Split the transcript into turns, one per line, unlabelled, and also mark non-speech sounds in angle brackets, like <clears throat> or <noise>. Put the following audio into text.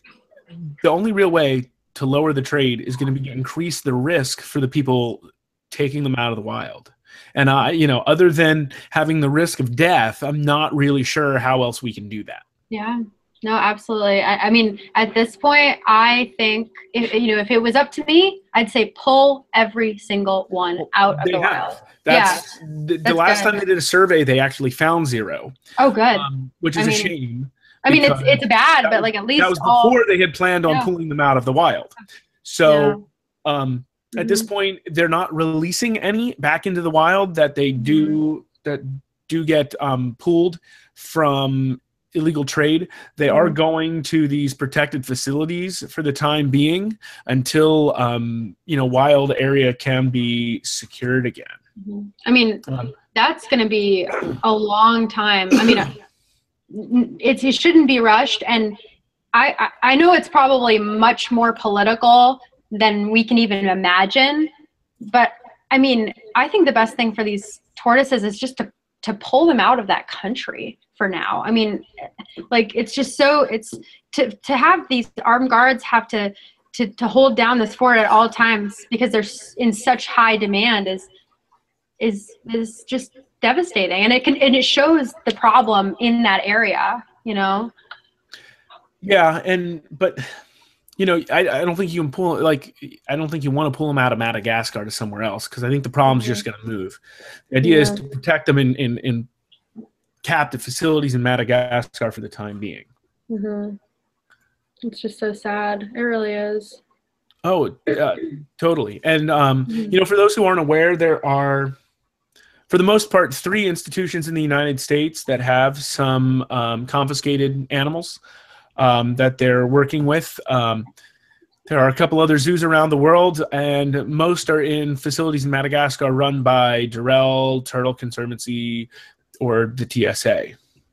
the only real way to lower the trade is going to be increase the risk for the people taking them out of the wild and i you know other than having the risk of death i'm not really sure how else we can do that
Yeah. No, absolutely. I, I mean, at this point, I think if you know, if it was up to me, I'd say pull every single one out of
They
the
have.
wild.
that's the, the
That's
last
good.
time they did a survey they actually found zero
Oh, good.
um, which is a
mean,
shame
I mean, it's it's bad, but like at least
that was
all.
before they had planned on
Yeah.
pulling them out of the wild so um at this point they're not releasing any back into the wild that they do that do get um, pulled from illegal trade they are
Mhm.
going to these protected facilities for the time being until um, you know wild area can be secured again
Mhm. I mean,
Um,
that's going to be a long time. I mean, <clears throat> it's it shouldn't be rushed, and I, I know it's probably much more political than we can even imagine. But I mean, I think the best thing for these tortoises is just to to pull them out of that country for now. I mean, like it's just so it's to to have these armed guards have to to to hold down this fort at all times because they're in such high demand is is is just devastating and it can and it shows the problem in that area you know
Yeah, and but you know, I, I don't think you can pull like I don't think you want to pull them out of Madagascar to somewhere else because I think the problem's just going to move. The idea is to protect them in, in in captive facilities in Madagascar for the time being.
mm-hmm. it's just so sad it really is
Oh, uh, totally. And um,
Mhm.
you know, for those who aren't aware, there are, for the most part, three institutions in the United States that have some um, confiscated animals um, that they're working with. Um, there are a couple other zoos around the world, and most are in facilities in Madagascar run by Durrell Turtle Conservancy or the TSA.